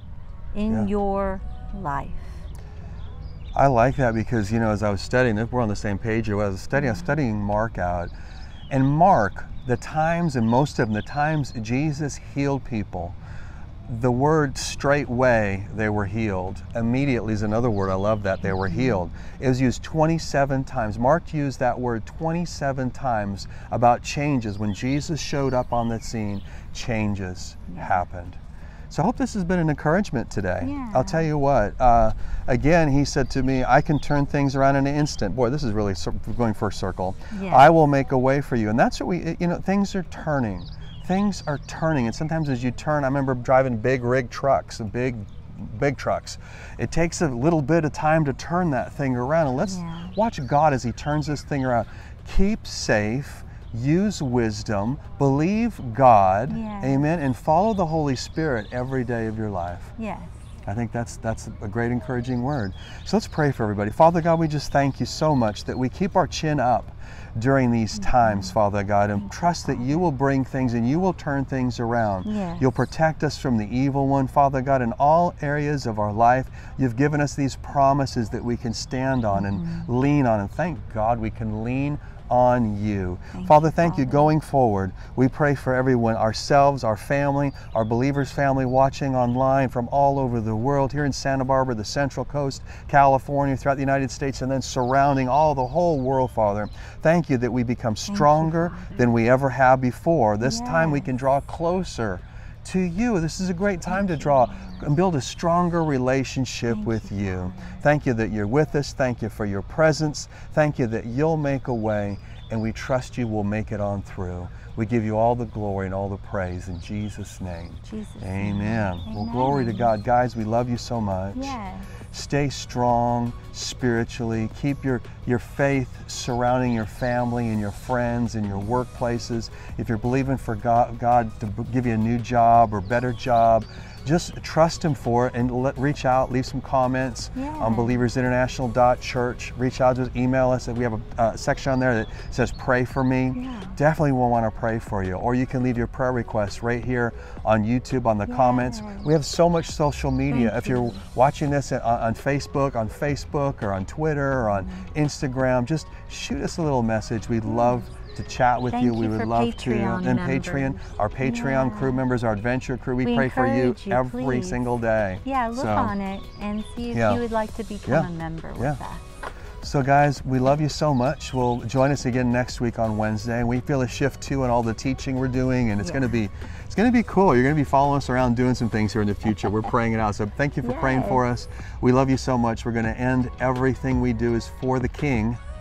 In your life. I like that because, you know, as I was studying, we're on the same page here. I was studying, I was studying Mark out. And Mark, the times, and most of them, the times Jesus healed people, the word straightway they were healed immediately is another word i love that they were mm-hmm. healed it was used 27 times mark used that word 27 times about changes when jesus showed up on the scene changes happened so I hope this has been an encouragement today. Yeah. I'll tell you what, uh, again, he said to me, I can turn things around in an instant. Boy, this is really going for a circle. Yeah. I will make a way for you. And that's what we, you know, things are turning. Things are turning. And sometimes as you turn, I remember driving big rig trucks, big big trucks. It takes a little bit of time to turn that thing around. And let's yeah. watch God as He turns this thing around. Keep safe use wisdom, believe God, yes. amen, and follow the Holy Spirit every day of your life. Yes. I think that's that's a great encouraging word. So let's pray for everybody. Father God, we just thank you so much that we keep our chin up during these times, Father God, and trust that you will bring things and you will turn things around. Yes. You'll protect us from the evil one, Father God, in all areas of our life. You've given us these promises that we can stand on and mm-hmm. lean on. And thank God we can lean on you. Thank Father, thank you. Going forward, we pray for everyone, ourselves, our family, our believers' family watching online from all over the world, here in Santa Barbara, the Central Coast, California, throughout the United States, and then surrounding all the whole world, Father. Thank you that we become stronger you, than we ever have before. This yes. time we can draw closer to you. This is a great time to draw and build a stronger relationship Thank with you. Thank you that you're with us. Thank you for your presence. Thank you that you'll make a way, and we trust you will make it on through. We give you all the glory and all the praise in Jesus' name. Jesus Amen. name. Well, glory to God. Guys, we love you so much. Yes. Stay strong spiritually. Keep your, your faith surrounding your family and your friends and your workplaces. If you're believing for God, God to give you a new job or better job, just trust Him for it and let, reach out, leave some comments yeah. on believersinternational.church. Reach out, just email us. We have a uh, section on there that says pray for me. Yeah. Definitely will want to pray for you. Or you can leave your prayer requests right here on YouTube on the yes. comments. We have so much social media. Thank if you're watching this on, on, Facebook, on Facebook or on Twitter or on mm-hmm. Instagram, just shoot us a little message. We'd love to chat with Thank you. you We would love Patreon to. And members. Patreon, our Patreon Yeah. crew members, our adventure crew, we, We pray for you, you, every please. single day. Yeah, look So- on it and see if Yeah. you would like to become Yeah. a member with Yeah. us. So, guys, we love you so much. We'll join us again next week on Wednesday. We feel a shift too in all the teaching we're doing, and it's going to be it's going to be cool. You're going to be following us around doing some things here in the future. We're praying it out. So, thank you for praying for us. We love you so much. We're going to end everything we do is for the King,